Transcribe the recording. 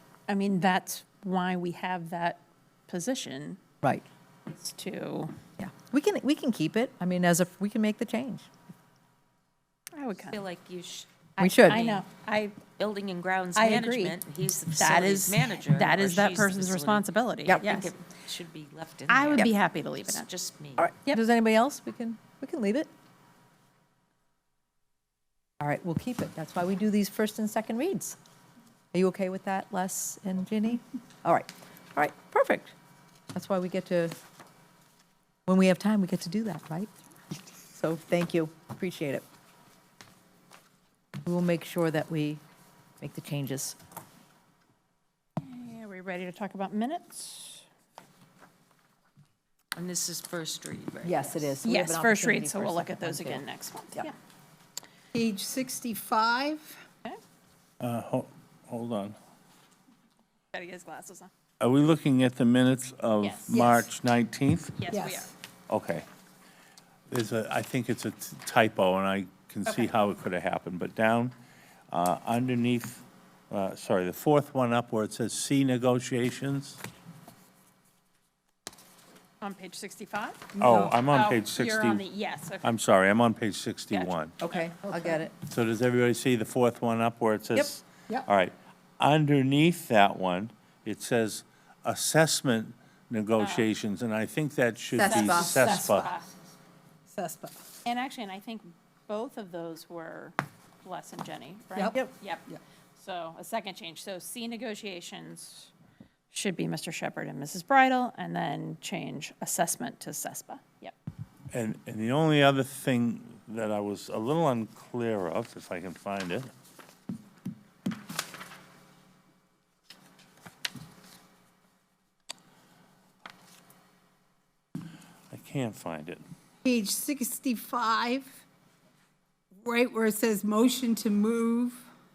I mean, that's why we have that position, Right. is to, Yeah. We can, we can keep it. I mean, as if, we can make the change. I would I kind feel of, like you should. We should. I know, I, Building and grounds I agree. management, he's the that facilities is, manager. that or is that she's the person's facility- responsibility, Yep. I think yes. it should be left in there. I would be happy to leave it It's at that. just me. All right. Yep. Does anybody else? We can, we can leave it. All right, we'll keep it. That's why we do these first and second reads. Are you okay with that, Les and Ginny? All right, all right, perfect. That's why we get to, when we have time, we get to do that, right? So thank you, appreciate it. We will make sure that we make the changes. Are we ready to talk about minutes? And this is first read, right? Yes, it is. We have Yes, an first opportunity read, so for a we'll look second at those one, too. again next month, Yep. yeah. Page 65, Okay. Uh, ho- Hold on. Gotta get his glasses on. Are we looking at the minutes of Yes. Yes. March 19th? Yes, we are. yes. Okay. There's a, I think it's a t- typo, and I can see how it could have happened, but down uh, underneath, uh, sorry, the fourth one up where it says C negotiations. On page 65? Oh, I'm Oh, on page You're on the, 60. yes, okay. I'm sorry, I'm on page 61. Okay, I'll get it. So does everybody see the fourth one up where it says? Yep. All right. Underneath that one, it says assessment negotiations, and I think that should be Cespa. CESPA. Ah. CESPA. And actually, and I think both of those were Les and Jenny, right? Yep. Yep. Yep. Yep. So a second change. So C negotiations should be Mr. Shepherd and Mrs. Bridle, and then change assessment to CESPA. Yep. And, and the only other thing that I was a little unclear of, if I can find it, I can't find it. Page 65, right where it says motion to move,